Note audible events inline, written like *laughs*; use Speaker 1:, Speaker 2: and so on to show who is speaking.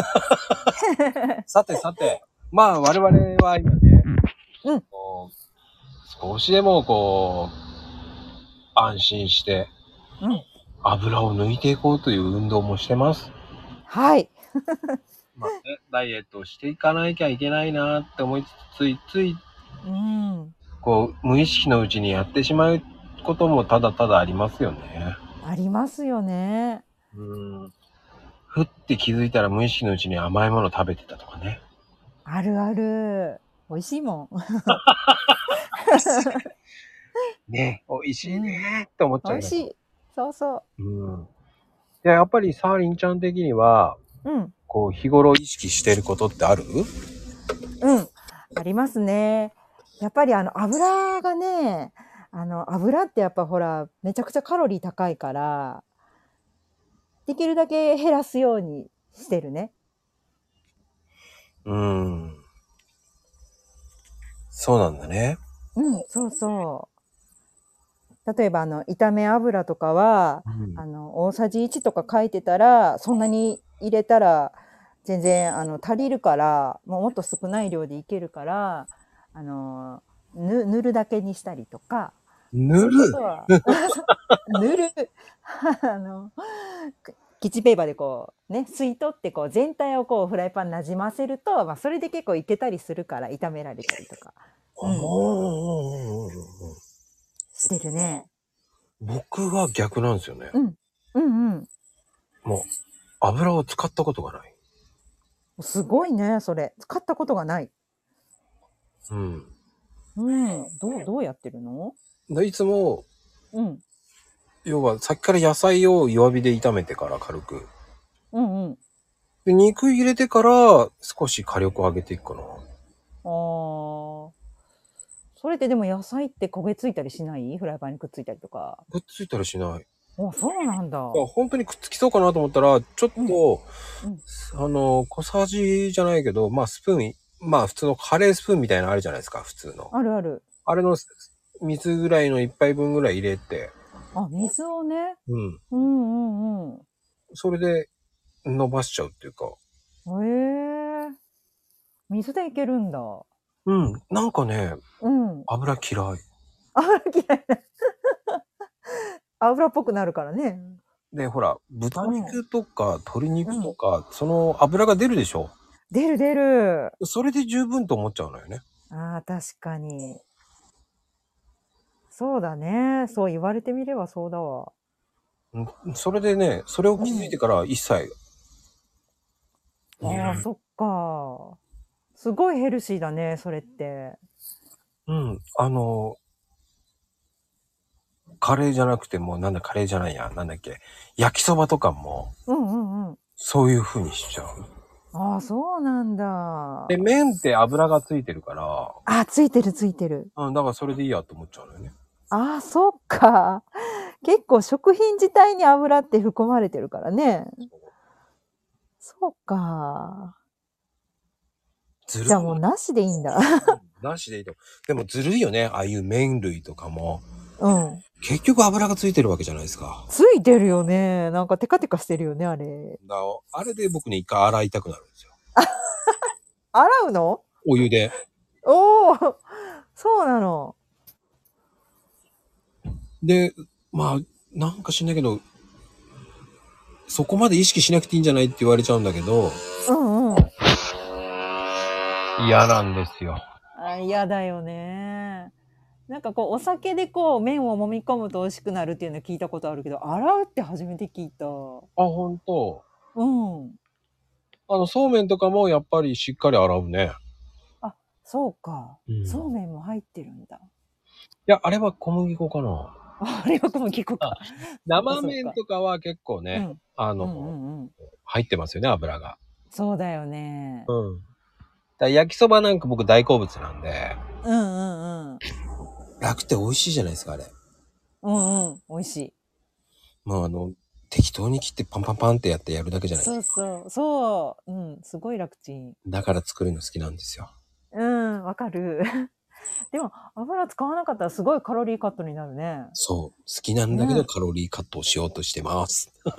Speaker 1: さてさて、まあ我々は今ね、
Speaker 2: うん
Speaker 1: こう少しでもこう、安心して
Speaker 2: うん。
Speaker 1: 油を抜いていこうという運動もしてます。
Speaker 2: はい。
Speaker 1: まあね、ダイエットをしていかなきゃいけないなって思いつつ、ついつい、
Speaker 2: うん。
Speaker 1: こう、無意識のうちにやってしまうこともただただありますよね。
Speaker 2: ありますよね。
Speaker 1: うん。ふって気づいたら無意識のうちに甘いもの食べてたとかね。
Speaker 2: あるある。美味しいもん。
Speaker 1: ね、美味しいねって思っちゃ
Speaker 2: 美
Speaker 1: うよね。
Speaker 2: 味しい。そうそ
Speaker 1: うん。で、やっぱりサーリンちゃん的には、
Speaker 2: う。うん。
Speaker 1: こう、日頃意識してることってある
Speaker 2: うん。ありますね。やっぱりあの油がね、あの油ってやっぱほら、めちゃくちゃカロリー高いから、できるだけ減らすようにしてるね。
Speaker 1: うん。そうなんだね。
Speaker 2: うん。そうそう。例えばあの炒め油とかは、
Speaker 1: うん
Speaker 2: あの大さじ1とか書いてたらそんなに入れたら全然あの足りるからもうもっと少ない量でいけるからあのぬ塗るだけにしたりとか
Speaker 1: 塗る
Speaker 2: あとは *laughs* 塗る *laughs* あのキッチンペーパーでこうね吸い取ってこう全体をこうフライパンなじませると、まあ、それで結構いけたりするから炒められたりとかうん
Speaker 1: うんうんうんうんうん
Speaker 2: してるね。
Speaker 1: 僕は逆なんですよね。
Speaker 2: うんうん
Speaker 1: もう、油を使ったことがない。
Speaker 2: すごいねそれ使ったことがない。
Speaker 1: うん。
Speaker 2: うん、どうどうやってるの
Speaker 1: でいつも、
Speaker 2: うん
Speaker 1: 要は、さっきから野菜を弱火で炒めてから軽く。
Speaker 2: うんうん
Speaker 1: で、肉入れてから少し火力を上げていくかな。
Speaker 2: あーそれってでも野菜って焦げついたりしないフライパンにくっついたりとか。
Speaker 1: くっついたりしない。
Speaker 2: おそうなんだ。
Speaker 1: あ本当にくっつきそうかなと思ったら、ちょっと、
Speaker 2: うんうん
Speaker 1: あの、小さじじゃないけど、まあスプーン、まあ普通のカレースプーンみたいなのあるじゃないですか、普通の。
Speaker 2: あるある。
Speaker 1: あれの水ぐらいの一杯分ぐらい入れて、
Speaker 2: あ、水をね。
Speaker 1: うん。
Speaker 2: うんうん
Speaker 1: それで伸ばしちゃうっていうか、
Speaker 2: うん。へえ。水でいけるんだ。
Speaker 1: うん。なんかね、
Speaker 2: うん。 *laughs*
Speaker 1: 油嫌い。
Speaker 2: 油嫌いな。油っぽくなるからね。
Speaker 1: で、ほら、豚肉とか鶏肉とか、その油が出るでしょ。
Speaker 2: 出る出る。
Speaker 1: それで十分と思っちゃうのよね。
Speaker 2: ああ、確かに。そうだね。そう言われてみればそうだわ。
Speaker 1: うんそれでね、それを気づいてから一切。
Speaker 2: ああ、そっか。すごいヘルシーだね、それって。
Speaker 1: うん、あの、カレーじゃなくても、なんだ、カレーじゃないや、なんだっけ、焼きそばとかも、
Speaker 2: うんうんうん。
Speaker 1: そういう風にしちゃう。
Speaker 2: ああ、そうなんだ。
Speaker 1: で、麺って油がついてるか
Speaker 2: あ、ついてるついてる。
Speaker 1: ら、うん、だからそれでいいやと思っちゃうのよね。
Speaker 2: ああ、そっか。結構食品自体に油って含まれてるからね。そうか。
Speaker 1: ずるい
Speaker 2: じゃあもうなしでいいんだ。
Speaker 1: なしでいいと。でもずるいよね、ああいう麺類とかも。
Speaker 2: うん。
Speaker 1: 結局油がついてるわけじゃないですか。
Speaker 2: ついてるよね。なんかテカテカしてるよね、あれ。
Speaker 1: だあれで僕ね、一回洗いたくなるんですよ。
Speaker 2: 洗うの
Speaker 1: お湯で。
Speaker 2: おお、そうなの。
Speaker 1: で、まあ、なんか知んないけど、そこまで意識しなくていいんじゃないって言われちゃうんだけど、
Speaker 2: うんうん。
Speaker 1: 嫌なんですよ。
Speaker 2: あ嫌だよね。なんかこうお酒でこう麺を揉み込むと美味しくなるっていうの聞いたことあるけど洗うって初めて聞いた。
Speaker 1: あ、本当。
Speaker 2: うん。
Speaker 1: あの、そうめんとかもやっぱりしっかり洗うね。
Speaker 2: そうか。
Speaker 1: うん
Speaker 2: そうめんも入ってるんだ。
Speaker 1: いや、あれは小麦粉かな。
Speaker 2: あれは小麦粉か。
Speaker 1: 生麺とかは結構
Speaker 2: う
Speaker 1: ね、
Speaker 2: ん。
Speaker 1: あ
Speaker 2: う
Speaker 1: の、
Speaker 2: んうんうん。
Speaker 1: 入ってますよね、油が。
Speaker 2: そうだよね。
Speaker 1: うん。だから焼きそばなんか僕大好物なんで、
Speaker 2: うんうんうん。
Speaker 1: 楽って美味しいじゃないですか、あれ。
Speaker 2: うんうん。美味し
Speaker 1: もうあの、適当に切ってパンパンパンってやってやるだけじ
Speaker 2: い。
Speaker 1: ゃないです
Speaker 2: そ
Speaker 1: か。
Speaker 2: うそう。そう。うん。すごい楽ちん。
Speaker 1: だから作るの好きなんですよ。
Speaker 2: うん。わかる。 *laughs* でも、油使わなかったらすごいカロリーカットにな
Speaker 1: *laughs*
Speaker 2: るね。
Speaker 1: そう。好きなんだけ
Speaker 2: う
Speaker 1: ど
Speaker 2: ん
Speaker 1: カロリーカットをしようとしてます。